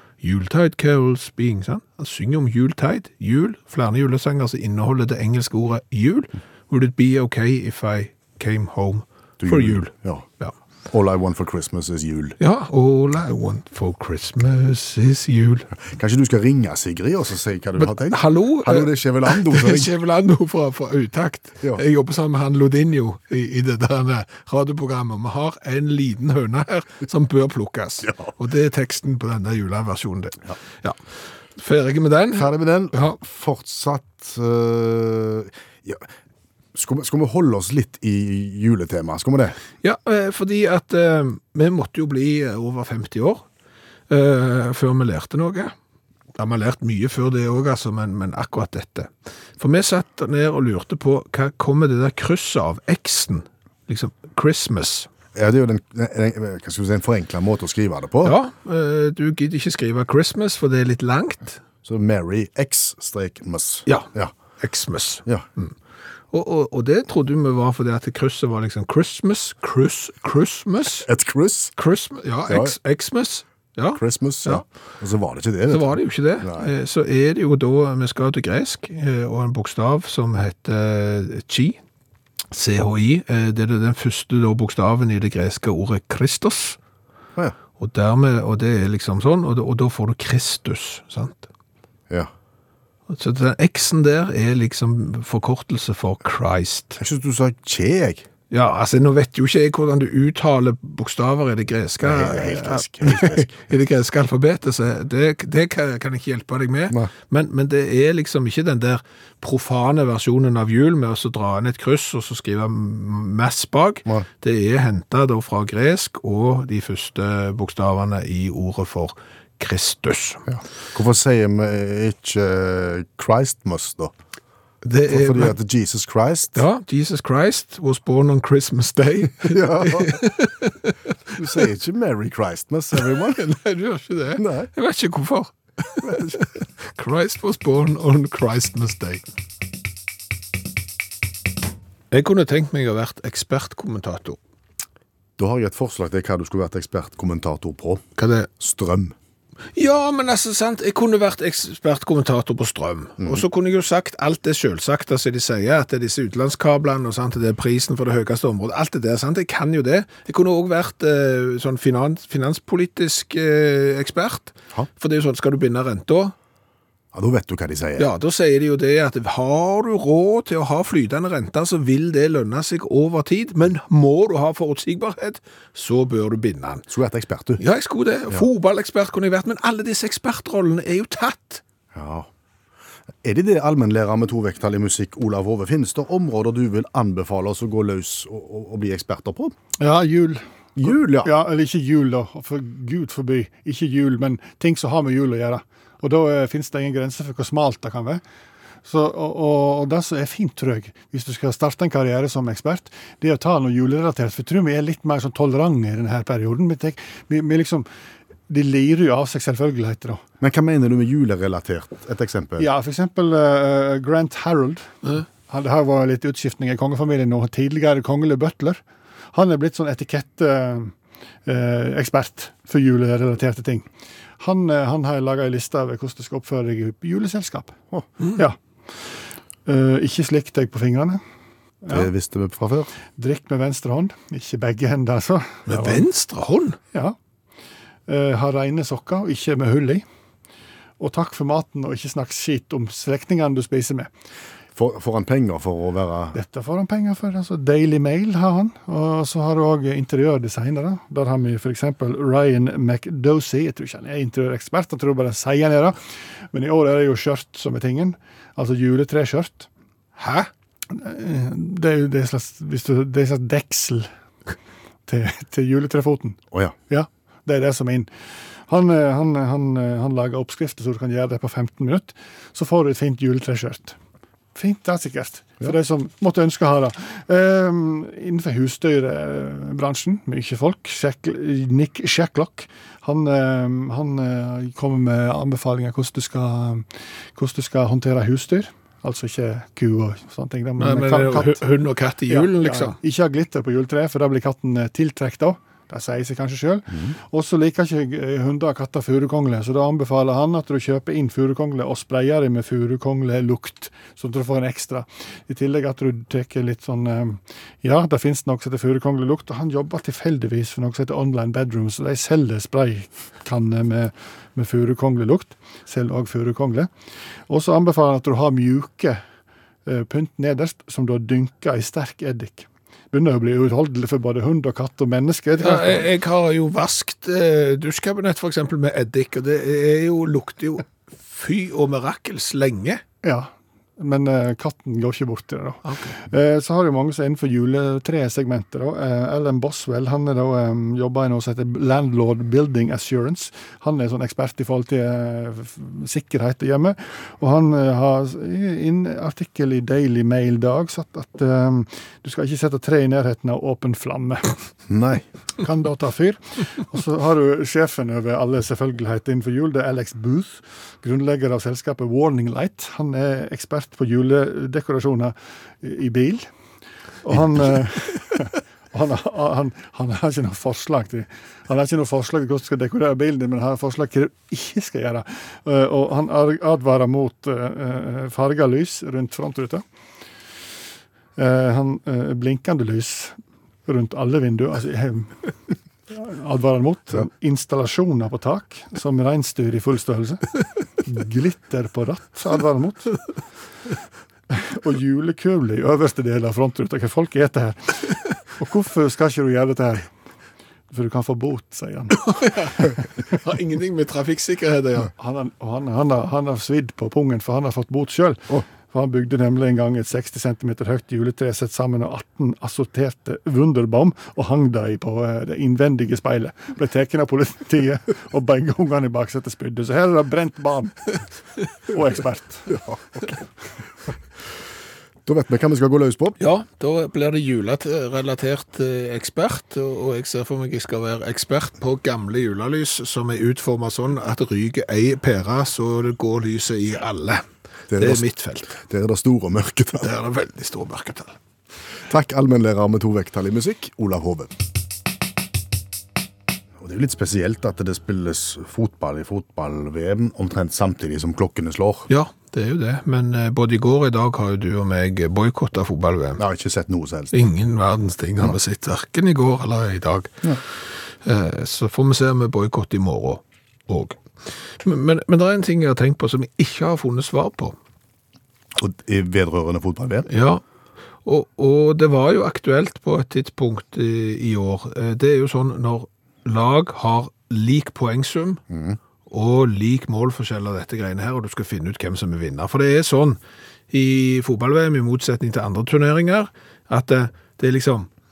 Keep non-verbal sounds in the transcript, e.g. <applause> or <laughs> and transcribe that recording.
Yuletide carols being, sant? Han synger om juletide, jul, flere julesanger som inneholder det engelske ordet jul. Would it be okay if I came home Til for jul? Ja. Ja. All I want for Christmas is jul. Ja, all I want for Christmas is jul. Kanskje du skal ringe Sigrid og så si hva du har tenkt? hallo, hallo, eh, det er Skjevelando. Det er <laughs> Kjevelando fra, fra Utakt. Ja. Jeg jobber sammen med han Lodinho i, i det der eh, radioprogrammet. Vi har en liten høne her som bør plukkes. Og det er teksten på denne juleversjonen din. Ja. Ferdig med den? Ferdig med den. Ja. Fortsatt eh, ja. skal, vi, skal vi holde oss litt i juletema? Skal vi det? Ja, eh, fordi at eh, vi måtte jo bli eh, over 50 år eh, før vi lærte noe. Ja, vi har lært mye før det òg, altså, men, men akkurat dette. For vi satt ned og lurte på hva kommer det der krysset av X-en? Liksom Christmas. Ja, det er jo den, den, den, hva skal vi si, en forenkla måte å skrive det på. Ja, eh, du gidder ikke skrive Christmas, for det er litt langt. Så Mary X-mus. Ja. Mm. ja. Xmas. Ja. Og, og, og det trodde vi var fordi at krysset var liksom Christmas, Chris, Christmas, Et kryss. Christmas, ja, Ja. X, Xmas. Ja. Christmas, ja. Ja. Og så var det ikke det. Så vet du. var det jo ikke det. Nei. Eh, Så er det jo da vi skal til gresk, eh, og en bokstav som heter eh, chi. CHI. eh, Det er den første da bokstaven i det greske ordet Kristos. Ja, Og, dermed, og det er liksom sånn, og, da- og da får du Kristus, sant? ja. Så den X-en der er liksom forkortelse for Christ. Jeg syns du sa kje, jeg. Ja, altså nå vet jo ikke jeg hvordan du uttaler bokstaver i det greske, Nei, helt frisk, helt <laughs> frisk. i det greske alfabetet, så det, det kan kan jeg ikke hjelpe deg med. Nei. Men, men det er liksom ikke den der profane versjonen av jul med å så dra inn et kryss og så skrive m- mass bak. Nei. Det er hentet da fra gresk og de første bokstavene i ordet for Kristus. Hvorfor sier vi ikke eh, Christmas, da? Det For, er, fordi at Jesus Christ Eh, ja, Jesus Christ was born on Christmas Day. <laughs> Ja. Du sier ikke Merry Christmas, everyone. <laughs> <laughs> Nei, du gjør ikke det. Nei. Jeg vet ikke hvorfor. <laughs> Christ was born on Christmas Day. Jeg kunne tenkt meg å vært ekspertkommentator. Da har jeg et forslag til hva du skulle vært ekspertkommentator på. Hva det? Strøm. Ja, men altså, sant, jeg kunne vært ekspertkommentator på strøm. Og så kunne jeg jo sagt alt det selvsagte som de sier, at det er disse utenlandskablene, og sant, det er prisen for det høyeste området, alt det der, sant, jeg kan jo det. Jeg kunne også vært eh, sånn finans, finanspolitisk eh, ekspert. Ja. For det er jo sånn, skal du binde renta, Ja, Da vet du hva de sier. Ja, da sier de jo det at har du råd til å ha flytende renter, så vil det lønne seg over tid, men må du ha forutsigbarhet, så bør du binde den. Skulle vært ekspert, du. Ja, jeg skulle det. Fotballekspert kunne jeg vært, men alle disse ekspertrollene er jo tatt. Ja. Er det det allmennlærer med to vekttall i musikk, Olav Hove? Finnes det områder du vil anbefale oss å gå løs og, og, og bli eksperter på? Ja, jul. Jul, ja. Ja, Eller ikke jul, da. For gud forby. Ikke jul, men ting som har med jul å gjøre. Og da eh, finnes det ingen grenser for hvor smalt det kan være. Så, og, og, og det som er fint, tror jeg, hvis du skal starte en karriere som ekspert, det er å ta noe julerelatert. For jeg tror vi er litt mer sånn tolerante i denne her perioden. Vi, tenk, vi, vi liksom, De lirer jo av seg selvfølgeligheter, da. Men hva mener du med julerelatert? Et eksempel? Ja, for eksempel eh, Grant Harold. Han, det her var litt utskiftning i kongefamilien nå. Tidligere kongelig butler. Han er blitt sånn etiketteekspert for julerelaterte ting. Han, eh, han har laga ei liste over hvordan du skal oppføre deg i juleselskap. Mm. Ja. Eh, ikke slikk deg på fingrene. Det visste vi fra før. Drikk med venstre hånd. Ikke begge hender, altså. Med venstre hånd? Ja. Eh, ha rene sokker, og ikke med hull i. Og takk for maten, og ikke snakk skit om slektningene du spiser med. Får får han penger for å være Dette får han penger for. altså Daily Mail har han. Og så har du òg interiørdesignere. Der har vi f.eks. Ryan McDosey. Jeg tror ikke han er interiørekspert, jeg tror bare han sier han er det. Men i år er det jo skjørt som er tingen. Altså juletreskjørt. Hæ? Det er jo det slags, hvis du, det er slags deksel til, til juletrefoten. Å ja. Ja, det er det som er inn. Han, eh, han, han, eh, han lager oppskrifter så du kan gjøre det på 15 minutter. Så får du et fint juletreskjørt. Fint, det er sikkert. For de som måtte ønske å ha det. Ehm, innenfor husdyrbransjen, mye folk. Shack, Nick Shacklock. Han, ehm, han eh, kommer med anbefalinger hvordan du skal, hvordan du skal håndtere husdyr. Altså ikke ku og sånne ting. da, Nei, men ka- det er jo katt. hu- hund og katt i Ja, julen, ja, liksom. ja. Ikke ha glitter på juletreet, for da blir katten eh, tiltrekt av. Det sier seg kanskje sjøl. Og så liker ikke eh, hunder og katter furukongle, så da anbefaler han at du kjøper inn furukongle og sprayer det med furukonglelukt, så du får en ekstra. I tillegg at du tar litt sånn eh, Ja, det fins noe som heter furukonglelukt, og han jobber tilfeldigvis for noe som heter Online Bedrooms, og de selger spraykanner med, med furukonglelukt. Selger òg furukongle. Og så anbefaler han at du har mjuke eh, pynt nederst, som du har dynka i sterk eddik. Begynner å bli uutholdelig for både hund og katt og menneske. etter Ja, hvert. jeg, jeg har jo vaskt eh, dusjkabinett for eksempel med eddik, og det er jo, lukter jo fy og mirakels lenge. Ja, men eh, katten går ikke bort til det, da. Eh, så har du mange som er innenfor juletresegmentet. da. Eh, Alan Boswell han er da, eh, jobber i noe som heter Landlord Building Assurance. Han er sånn ekspert i forhold til eh, f- sikkerhet hjemme. Og han eh, har s- i en artikkel i Daily Mail i dag satt at eh, du skal ikke sette tre i nærheten av åpen flamme. Nei. Kan da ta fyr. Og så har du sjefen over alle selvfølgeligheter innenfor jul. Det er Alex Booth, grunnlegger av selskapet Warning Light. Han er ekspert på juledekorasjoner i bil. Og han, eh, <laughs> og han, han, han har ikke noe forslag til Han har ikke noe forslag til hvordan du skal dekorere bilen din, men han har forslag til hva du ikke skal gjøre. Eh, Og han ar- advarer mot eh, eh, farga lys rundt frontruta. Eh, Han eh, blinkende lys rundt alle vinduer. Altså, jeg advarer han mot. Installasjoner på tak, som reinsdyr i full størrelse. Glitter på ratt advarer han mot. Og julekuler i øverste del av frontruta. Hva folk eter her. Og hvorfor skal ikke du gjøre dette her? For du kan få bot, sier han. <laughs> Har ingenting med trafikksikkerhet å gjøre. Han, har- og han, han, har, han har svidd på pungen, for han har fått bot sjøl. For han bygde nemlig en gang et 60 cm høyt juletre sett sammen av 18 assorterte Wunderbaum og hang dem på eh, det innvendige speilet. Ble tatt av politiet, og begge ungene i baksetet spydde. Så her er det brent barn og ekspert. Da vet vi hva vi skal gå løs på. Ja, da blir det julerelatert eh, ekspert, og og jeg ser for meg jeg skal være ekspert på gamle julelys som er utformet sånn at ryker ei pære, så det går lyset i alle. Det er Det er, det- mitt felt. Der er det store mørketall. Der er det veldig store mørketall. Takk allmennlærer med to vekttall i musikk, Olav Hove. Og Det er jo litt spesielt at det spilles fotball i fotball-VM omtrent samtidig som klokkene slår. Ja, det er jo det, men eh, både i går og i dag har jo du og meg boykottet fotball-VM. Jeg har ikke sett noe som helst. Ingen verdens ting har vi sett, verken i går eller i dag. Eh, Så får vi se om vi boikotter i morgen òg. Men, men, men det er en ting jeg har tenkt på som jeg ikke har funnet svar på. Og i vedrørende fotball-VM? Ja, og, og det var jo aktuelt på et tidspunkt i, i år. Eh, Det er jo sånn når lag har lik poengsum og lik målforskjell av dette greiene her, og du skal finne ut hvem som er vinner. For det er sånn i fotball-VM, i motsetning til andre turneringer, at eh, det er liksom